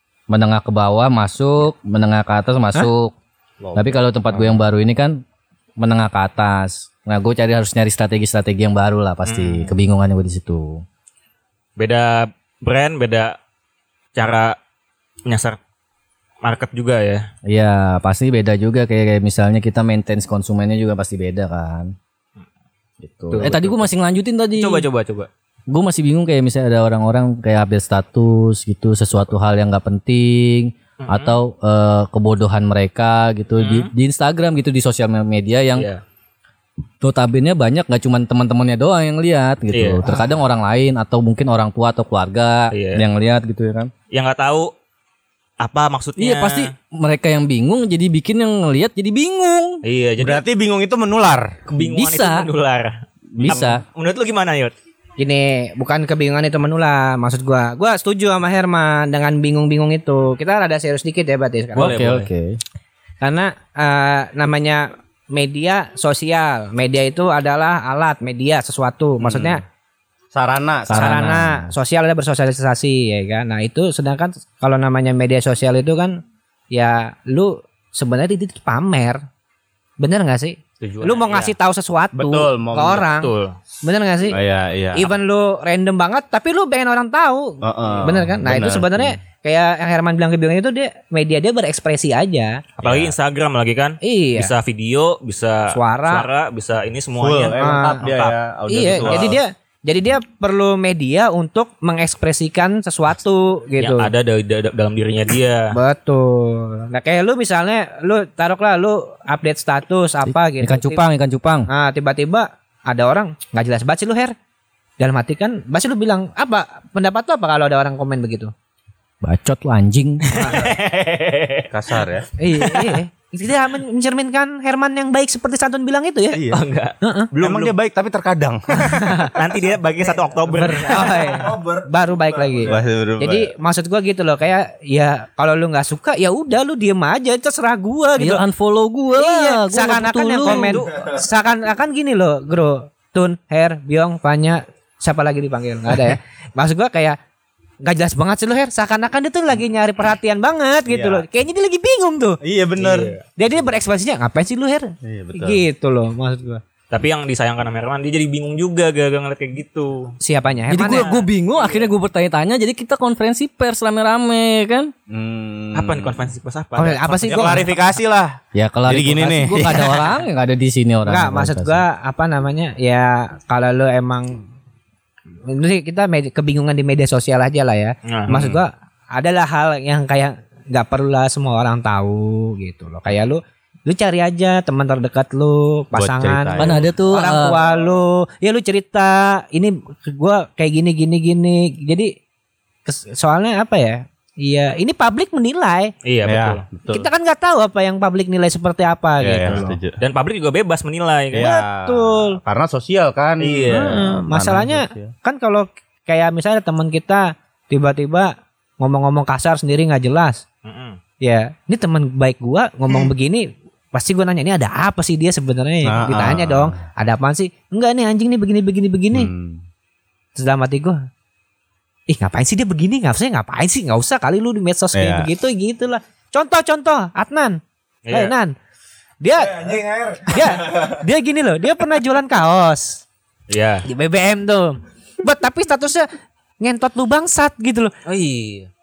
menengah ke bawah masuk, menengah ke atas masuk. Tapi kalau tempat gue yang baru ini kan menengah ke atas. Nah, gue cari harus nyari strategi-strategi yang baru lah pasti. Kebingungan gue di situ. Beda brand, beda cara nyasar market juga ya. Iya, pasti beda juga kayak, kayak misalnya kita maintenance konsumennya juga pasti beda kan. Gitu. eh tadi gue masih ngelanjutin tadi. Coba coba coba. gue masih bingung kayak misalnya ada orang-orang kayak update status gitu sesuatu hal yang nggak penting atau eh, kebodohan mereka gitu di, di Instagram gitu di sosial media yang Iya. notabene banyak nggak cuman teman-temannya doang yang lihat Iya. gitu terkadang orang lain atau mungkin orang tua atau keluarga Iya. yang lihat gitu ya kan Yang nggak tahu apa maksudnya. iya pasti mereka yang bingung jadi bikin yang ngelihat jadi bingung Iya, jadi Berarti bingung itu menular. kebingungan Bisa. itu menular. bisa Menurut lu gimana, Yot? Gini, bukan kebingungan itu menular. Maksud gua, gua setuju sama Herman dengan bingung-bingung itu. Kita rada serius dikit ya berarti sekarang. Boleh, Oke boleh. oke. Karena eh, namanya media sosial, media itu adalah alat media sesuatu. Maksudnya Sarana. Sarana. sarana sosial ada bersosialisasi ya kan. Nah, itu sedangkan kalau namanya media sosial itu kan ya lu sebenarnya itu pamer. Bener gak sih? Tujuan- Lu mau iya. ngasih tahu sesuatu Betul, mau ke orang. Betul. Bener gak sih? Oh, iya, iya. Even lu random banget tapi lu pengen orang tahu. Heeh. bener kan? Nah, itu bener. sebenarnya kayak yang Herman bilang kebingungan itu dia media dia berekspresi aja. Apalagi Instagram lagi kan. Iya. Bisa video, bisa Suara. bisa ini Full, semuanya. emang lengkap dia lengkap. ya. audio ah. iya, visual. jadi dia jadi dia perlu media untuk mengekspresikan sesuatu Ya, gitu. Yang ada dari da- da- dalam dirinya Iya. dia. Betul. Nah, kayak lu misalalnya lu taruhlah lu update status apa gitu. Ikan cupang, ikan cupang. Nah, tiba-tiba ada orang nggak jelas banget sih lu, Her. Dalam hati kan, pasti lu bilang, "Apa pendapat lu apa kalau ada orang komen begitu?" Bacot lu anjing. kasar ya. Iya, iya. Kita men- mencerminkan Herman yang baik seperti Santun bilang itu ya. Iya. Oh, enggak. Belum, Emang dia baik tapi terkadang. Nanti dia bagi 1 Oktober. Oh, iya. Over. Baru baik lagi. Jadi maksud gua gitu loh, kayak ya kalau lu nggak suka ya udah lu diem aja terserah gua Dia gitu. unfollow gue Iya, lah. Gua nggak seakan-akan butuh yang lu. komen. Seakan-akan gini loh, Bro. Tun, Her, Biong, Fanya, siapa lagi dipanggil? Gak ada ya. Maksud gua kayak Gak jelas banget sih lo Her Seakan-akan dia tuh lagi nyari perhatian banget gitu Iya. loh Kayaknya dia lagi bingung tuh Iya benar. Dia dia berekspresinya Ngapain sih lo Her Iya betul. Gitu loh maksud gua Tapi yang disayangkan sama Herman dia jadi bingung juga gara-gara ngeliat kayak gitu. Siapanya Jadi Herman gue ya? gue bingung. Akhirnya gue bertanya-tanya. Jadi kita konferensi pers rame-rame kan. Hmm. Apa nih konferensi pers apa? Oh, apa sih Ya, gua klarifikasi lah. Ya kalau Jadi gini nih. Gue gak ada orang, gak ada di sini orang. Enggak, maksud gua apa namanya? Ya kalau lu emang ini sih kita med- kebingungan di media sosial aja lah ya. Nah, maksud hmm. gua adalah hal yang kayak nggak perlu lah semua orang tahu gitu loh. Kayak lu lu cari aja teman terdekat lu, pasangan, ceritain. Kan ada tuh orang eh, tua lu. Ya lu cerita, ini gua kayak gini gini gini. Jadi kes- soalnya apa ya? Iya, ini publik menilai. Iya Ya, betul. betul. Kita kan nggak tahu apa yang publik nilai seperti apa Iya, gitu iya, loh. setuju. Dan publik juga bebas menilai kan. Iya. Betul. Karena sosial kan. Iya. Heeh, Karena masalahnya sosial. kan kalau kayak misalnya teman kita tiba-tiba ngomong-ngomong kasar sendiri nggak jelas Mm-mm. ya ini teman baik gua ngomong begini pasti gua nanya ini ada apa sih dia sebenarnya ya? Nah, Hmm. ditanya ah. dong ada apaan sih enggak nih anjing nih begini begini begini Hmm. Terus dalam hati gua ih ngapain sih dia begini nggak usah ngapain sih nggak usah kali lu di medsos Iya. kayak begitu gitulah contoh-contoh Adnan Iya. eh Nan dia Anjing air. dia dia gini loh dia pernah jualan kaos Iya. di BBM tuh. But, tapi statusnya ngentot lu bangsat gitu loh. Oh iya.